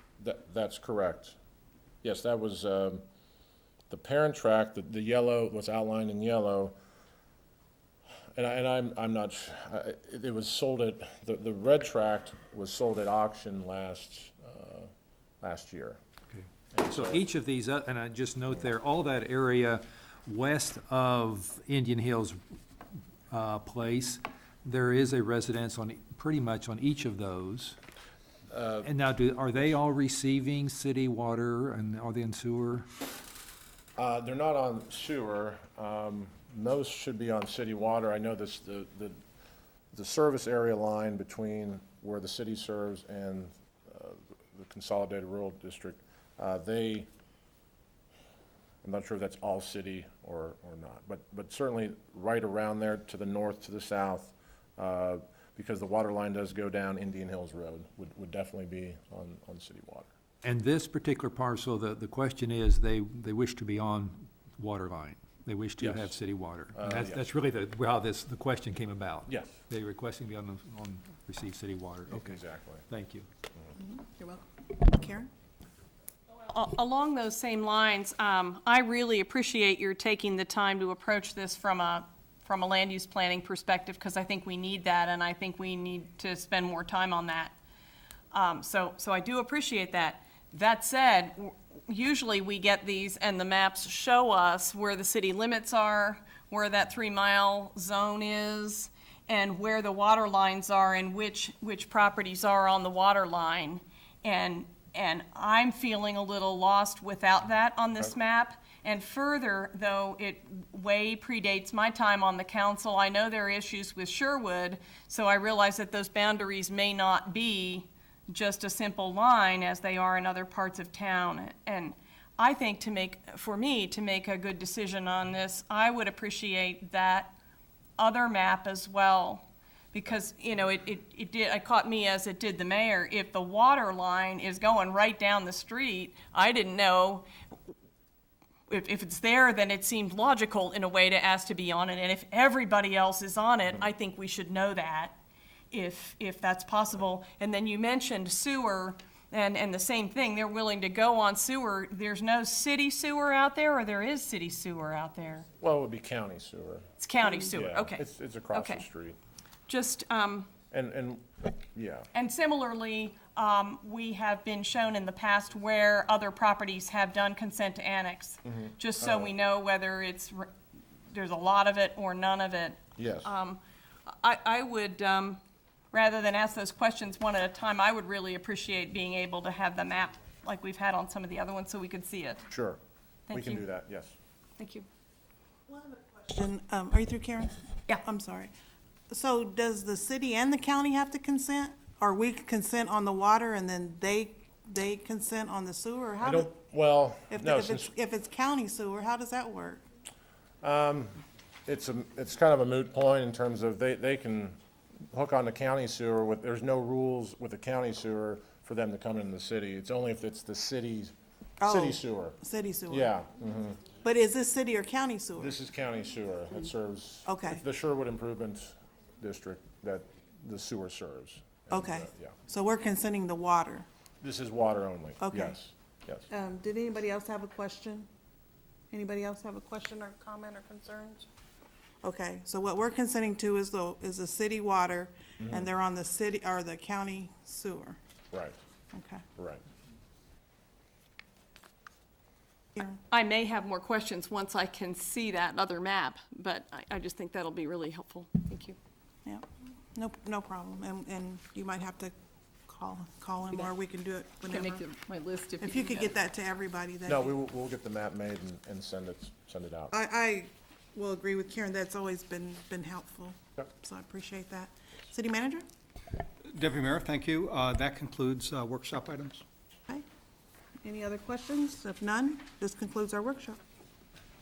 That, that's correct. Yes, that was, um, the parent tract, the, the yellow, what's outlined in yellow. And I, and I'm, I'm not, s- I- I- it was sold at, the, the red tract was sold at auction last, uh, last year. Okay. So each of these, uh, and I just note there, all that area west of Indian Hills uh, Place, there is a residence on, e- pretty much on each of those. Uh, And now, do, are they all receiving city water and are they in sewer? Uh, they're not on sewer. Um, most should be on city water. I know this, the, the, the service area line between where the city serves and, uh, the Consolidated Rural District, uh, they, I'm not sure if that's all city or, or not, but, but certainly right around there to the north, to the south, uh, because the water line does go down Indian Hills Road, would, would definitely be on, on city water. And this particular parcel, the, the question is, they, they wish to be on water line. They wish to Yes. have city water. Uh, And that's, yes. that's really the, how this, the question came about. Yes. They requesting to be on, the- on, receive city water. Okay, Exactly. thank you. You're welcome. Karen? A- Along those same lines, um, I really appreciate your taking the time to approach this from a, from a land use planning perspective, because I think we need that, and I think we need to spend more time on that. Um, So, so I do appreciate that. That said, w- usually we get these, and the maps show us where the city limits are, where that three-mile zone is, and where the water lines are, and which, which properties are on the water line. And, and I'm feeling a little lost without that on this map. And further, though, it way predates my time on the council, I know there are issues with Sherwood, so I realize that those boundaries may not be just a simple line as they are in other parts of town. And I think to make, for me, to make a good decision on this, I would appreciate that other map as well. Because, you know, it, it, it did, it caught me as it did the mayor. If the water line is going right down the street, I didn't know. If, if it's there, then it seemed logical in a way to ask to be on it. And if everybody else is on it, I think we should know that if, if that's possible. And then you mentioned sewer and, and the same thing, they're willing to go on sewer. There's no city sewer out there or there is city sewer out there? Well, it would be county sewer. It's county sewer, Yeah, okay. It's, it's across the Okay. street. Just, um, And, and, yeah, and similarly, um, we have been shown in the past where other properties have done consent to annex. Mm-hmm. Just Oh. so we know whether it's, r- there's a lot of it or none of it. yes. Um, I, I would, um, rather than ask those questions one at a time, I would really appreciate being able to have the map like we've had on some of the other ones so we could see it. Sure. We Thank can you. do that, yes. Thank you. Question, um, are you through, Karen? Yeah. I'm sorry. So does the city and the county have to consent? Or we consent on the water and then they, they consent on the sewer? Or I How do- don't, well, If, no, if it's, since if it's county sewer, how does that work? it's, a- it's kind of a moot point in terms of they, they can hook on the county sewer with, there's no rules with the county sewer for them to come into the city. It's only if it's the city's, Oh. city sewer. City sewer? Yeah, mm-hmm. But is this city or county sewer? this is county sewer that serves. Okay. it's The Sherwood Improvement District that the sewer serves. And, Okay. uh, Yeah. So we're consenting the water. This is water only. Okay. Yes, yes. Um, did anybody else have a question? Anybody else have a question or comment or concerns? Okay, so what we're consenting to is the, is the city water, Mm-hmm. and they're on the city, or the county sewer, Right, okay. right. Karen? I may have more questions once I can see that other map, but I, I just think that'll be really helpful. Thank you. Yeah, no, no problem, and, and you might have to call, call him, or we can do it whenever. my list If you could get that to everybody, that. No, we will, we'll get the map made and, and send it, send it out. I, I will agree with Karen, that's always been, been helpful, Yep. so I appreciate that. City manager? Deputy Mayor, thank you. Uh, That concludes uh, workshop items. Okay. Any other questions? If none, this concludes our workshop,